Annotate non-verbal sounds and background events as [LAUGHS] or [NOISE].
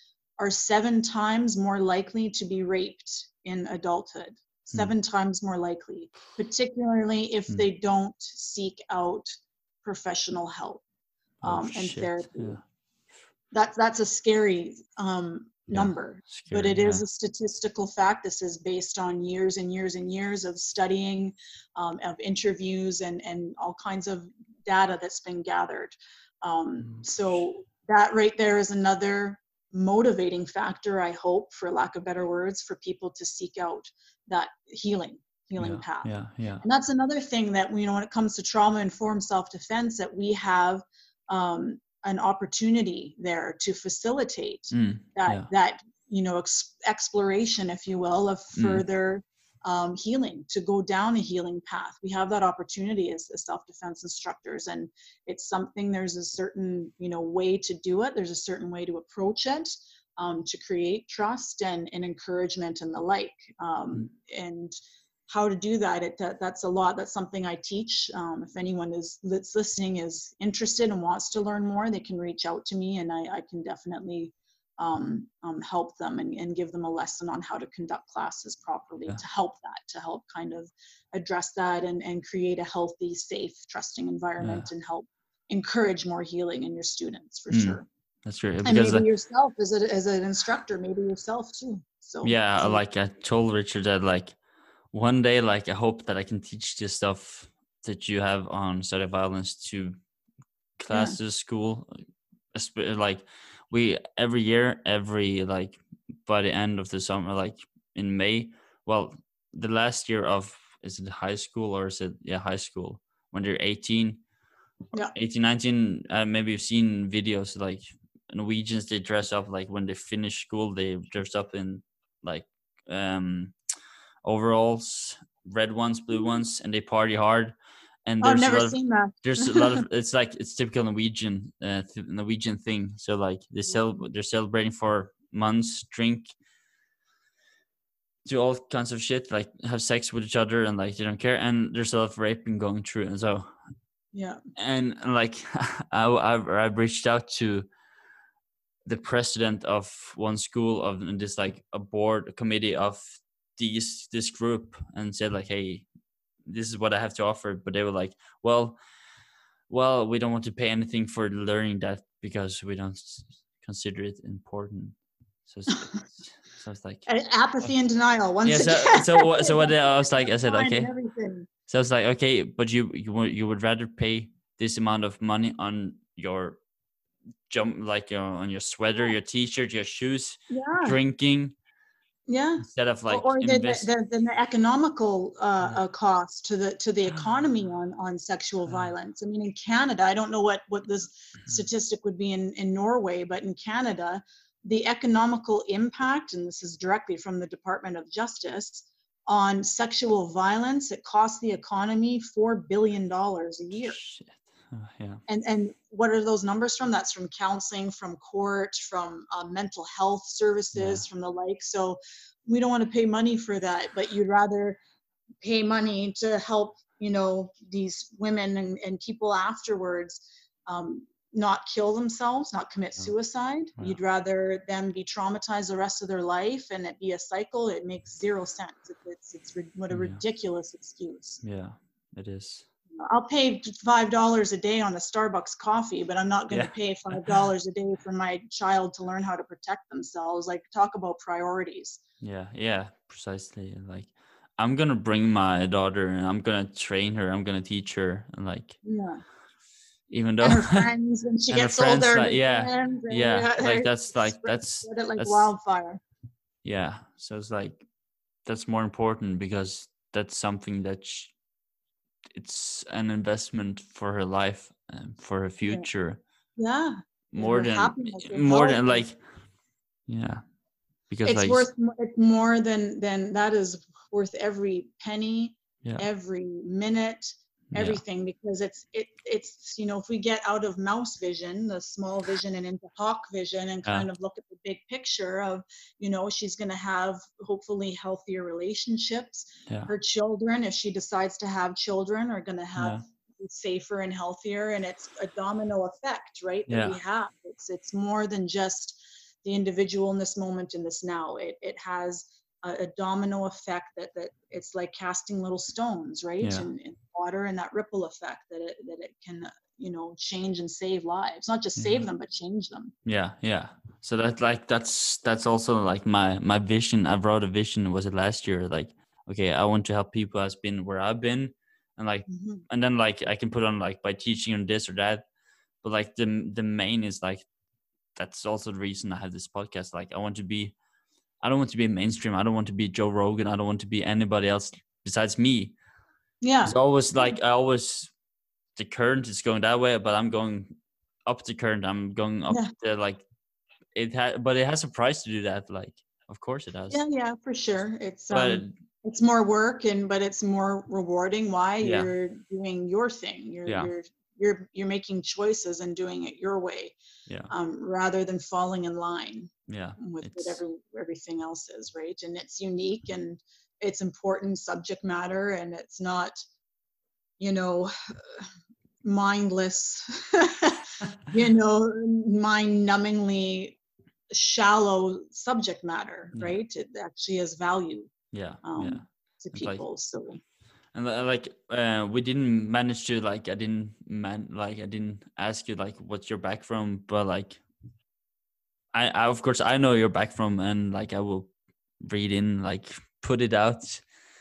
are seven times more likely to be raped in adulthood. Seven times more likely, particularly if Hmm. they don't seek out professional help Oh, um, and shit, therapy. Yeah. That's that's a scary um, Yeah, number, but scary, it is yeah. a statistical fact. This is based on years and years and years of studying, um, of interviews, and and all kinds of data that's been gathered. Um, Mm, so that right there is another motivating factor. I hope, for lack of better words, for people to seek out that healing healing yeah, path. Yeah, yeah. And that's another thing that you know when it comes to trauma informed self defense that we have um, an opportunity there to facilitate Mm, that yeah. that you know ex- exploration if you will of Mm. further um, healing to go down a healing path we have that opportunity as, as self-defense instructors and it's something there's a certain you know way to do it there's a certain way to approach it um, to create trust and, and encouragement and the like. Um, and how to do that, it, that that's a lot. That's something i teach. Um, if anyone is that's listening is interested and wants to learn more they can reach out to me and i, I can definitely um, um, help them and, and give them a lesson on how to conduct classes properly Yeah. to help that to help kind of address that and, and create a healthy safe trusting environment and help encourage more healing in your students for Mm, sure That's true. and Because maybe uh, yourself as, a, as an instructor maybe yourself too so yeah, so- like I told Richard that like one day, like I hope that I can teach this stuff that you have on study violence to classes, school, like we every year, every like by the end of the summer, like in May. Well, the last year of is it high school or is it yeah high school when they're 18 Yeah. 18 19 uh, maybe you've seen videos like norwegians they dress up like when they finish school they dress up in like um overalls red ones blue ones and they party hard. And Oh, I've there's a never lot of, seen that. there's a lot of [LAUGHS] it's like it's typical norwegian uh, norwegian thing. So like they cel- they're celebrating for months drink do all kinds of shit like have sex with each other and like they don't care. And there's a lot of raping going through and so Yeah. and like [LAUGHS] I, I I reached out to the president of one school of this like a board a committee of these this group and said like hey this is what I have to offer but they were like well well we don't want to pay anything for learning that because we don't consider it important so it's, so it's like Apathy and denial. Once yeah so again. so what so what I was like I said okay so I was like, okay, but you you would you would rather pay this amount of money on your jump like your on your sweater, your t-shirt, your shoes, Yeah. drinking Yeah. instead of like or the, the, the, the economical uh, Yeah. uh, cost to the to the economy on on sexual Yeah. violence. I mean, in Canada, I don't know what what this Mm-hmm. statistic would be in in Norway, but in Canada, the economical impact, and this is directly from the Department of Justice, on sexual violence, it costs the economy four billion dollars a year. Shit. Oh, [SIGHS] yeah. and and what are those numbers from that's from counseling from court from uh, mental health services from the like so we don't want to pay money for that but you'd rather pay money to help you know these women and, and people afterwards um, not kill themselves not commit Yeah. suicide Yeah. you'd rather them be traumatized the rest of their life and it be a cycle it makes zero sense it's it's, it's what a Yeah. ridiculous excuse Yeah, it is. I'll pay five dollars a day on a Starbucks coffee, but I'm not going to Yeah. pay [LAUGHS] five dollars a day for my child to learn how to protect themselves. Like talk about priorities. Yeah, yeah, precisely. Like I'm gonna bring my daughter and I'm gonna train her, I'm gonna teach her and like Yeah, even though and her [LAUGHS] friends when she gets friends, older. like, yeah, yeah, like that's like that's it like that's- wildfire. yeah. So it's like that's more important because that's something that sh- it's an investment for her life and for her future Yeah, more than more than like yeah because it's like worth it's more than than that is worth every penny, yeah. every minute, yeah. everything because it's it it's you know if we get out of mouse vision the small vision and into hawk vision and Yeah. kind of look at the big picture of you know she's going to have hopefully healthier relationships. Yeah. Her children if she decides to have children are going to have Yeah. safer and healthier and it's a domino effect right that we have. It's it's more than just the individual in this moment in this now. It it has a, a domino effect that that it's like casting little stones right? Yeah. in, in water and that ripple effect that it that it can you know change and save lives. Not just save Mhm. them but change them. Yeah yeah. So that's like that's that's also like my my vision. I wrote a vision was it last year? Like okay i want to help people has been where i've been. And like Mhm. and then like i can put on like by teaching on this or that. But like the the main is like that's also the reason i have this podcast. Like i want to be i don't want to be mainstream. I don't want to be joe rogan. I don't want to be anybody else besides me. Yeah. It's always like i always the current is going that way but i'm going up the current. I'm going up Yeah. the like it had but it has a price to do that like of course it does yeah yeah for sure. It's but um, it's more work and but it's more rewarding. Why Yeah. you're doing your thing? You're Yeah. you're you're you're making choices and doing it your way yeah. um, rather than falling in line yeah with It's- whatever everything else is right? And it's unique and it's important subject matter and it's not you know [SIGHS] mindless [LAUGHS] you [LAUGHS] know mind numbingly shallow subject matter Yeah. right? It actually has value yeah um, yeah to people so and like uh, we didn't manage to like i didn't man like i didn't ask you like what's your back from but like I, I of course i know your back from and like i will read in like put it out.